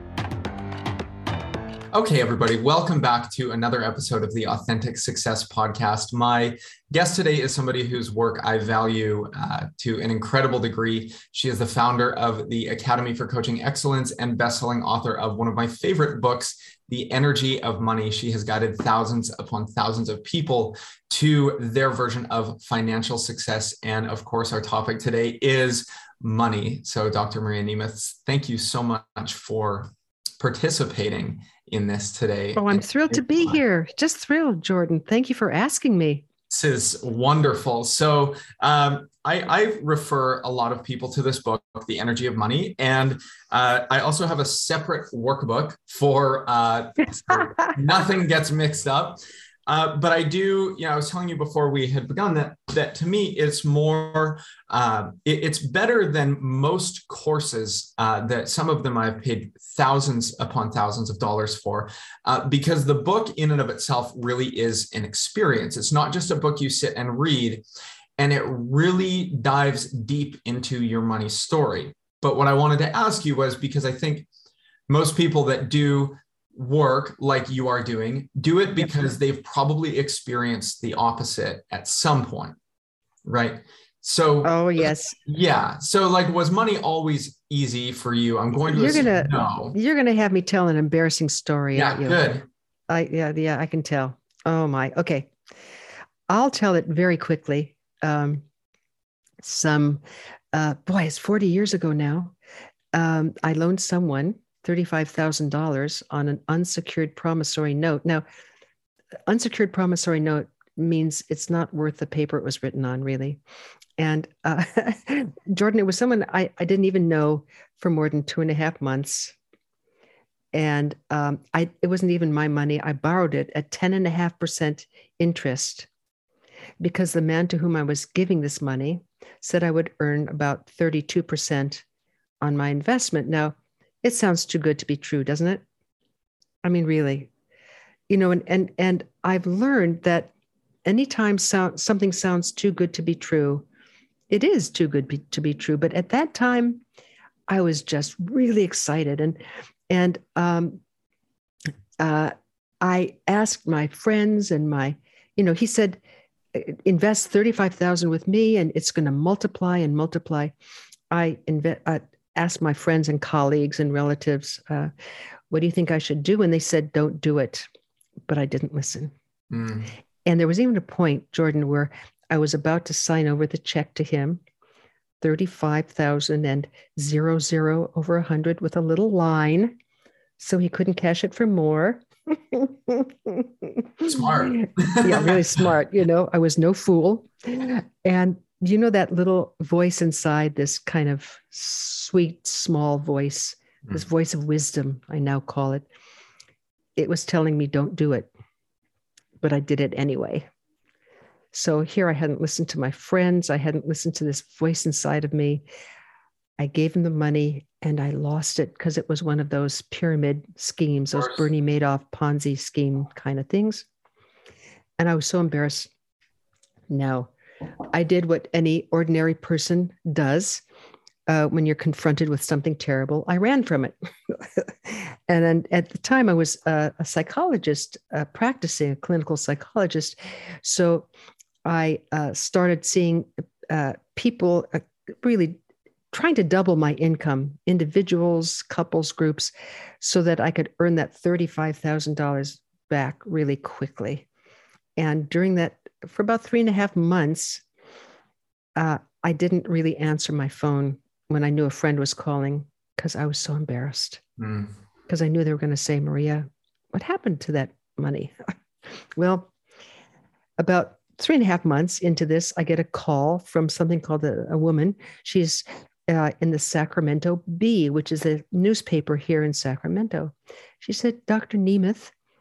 Okay, everybody, welcome back to another episode of the Authentic Success Podcast. My guest today is somebody whose work I value uh, to an incredible degree. She is the founder of the Academy for Coaching Excellence and best-selling author of one of my favorite books, The Energy of Money. She has guided thousands upon thousands of people to their version of financial success. And of course, our topic today is money. So, Dr. Maria Nemeth, thank you so much for participating in this today. Oh, I'm thrilled to be here. Just thrilled, Jordan. Thank you for asking me. This is wonderful. So, um, I, I, refer a lot of people to this book, The Energy of Money. And uh, I also have a separate workbook for uh, nothing gets mixed up. Uh, but I do, you know, I was telling you before we had begun that that to me it's more, uh, it, it's better than most courses uh, that some of them I've paid thousands upon thousands of dollars for, uh, because the book in and of itself really is an experience. It's not just a book you sit and read, and it really dives deep into your money story. But what I wanted to ask you was because I think most people that do work like you are doing, do it because they've probably experienced the opposite at some point, right? So, oh yes, yeah. So, like, was money always easy for you? I'm going to. You're gonna no. You're gonna have me tell an embarrassing story. Yeah, good. I yeah yeah I can tell. Oh my. Okay, I'll tell it very quickly. Um, some, uh, boy, it's 40 years ago now. Um, I loaned someone $35,000 on an unsecured promissory note. Now, unsecured promissory note means it's not worth the paper it was written on, really. And uh, Jordan, it was someone I, I didn't even know for more than two and a half months. And um, I, it wasn't even my money. I borrowed it at 10.5% interest because the man to whom I was giving this money said I would earn about 32% on my investment. Now, it sounds too good to be true, doesn't it? I mean, really. You know, and and and I've learned that anytime sound, something sounds too good to be true, it is too good be, to be true. But at that time, I was just really excited, and and um, uh, I asked my friends and my, you know, he said, invest thirty five thousand with me, and it's going to multiply and multiply. I invest. Uh, asked my friends and colleagues and relatives, uh, what do you think I should do? And they said, don't do it. But I didn't listen. Mm. And there was even a point, Jordan, where I was about to sign over the check to him, 35,000 and zero, zero over 100 with a little line. So he couldn't cash it for more. smart. yeah, really smart. You know, I was no fool. And you know that little voice inside this kind of sweet small voice? Mm. this voice of wisdom i now call it. It was telling me don't do it but i did it anyway. So here i hadn't listened to my friends. I hadn't listened to this voice inside of me. I gave him the money and i lost it because it was one of those pyramid schemes those bernie madoff ponzi scheme kind of things. And i was so embarrassed. Now I did what any ordinary person does. uh, when you're confronted with something terrible, I ran from it. and then at the time, I was a, a psychologist, uh, practicing a clinical psychologist. So I uh, started seeing uh, people uh, really trying to double my income, individuals, couples, groups, so that I could earn that $35,000 back really quickly. And during that, for about three and a half months, uh, I didn't really answer my phone when I knew a friend was calling because I was so embarrassed. Because mm. I knew they were going to say, Maria, what happened to that money? well, about three and a half months into this, I get a call from something called a, a woman. She's uh, in the Sacramento Bee, which is a newspaper here in Sacramento. She said, Dr. Nemeth,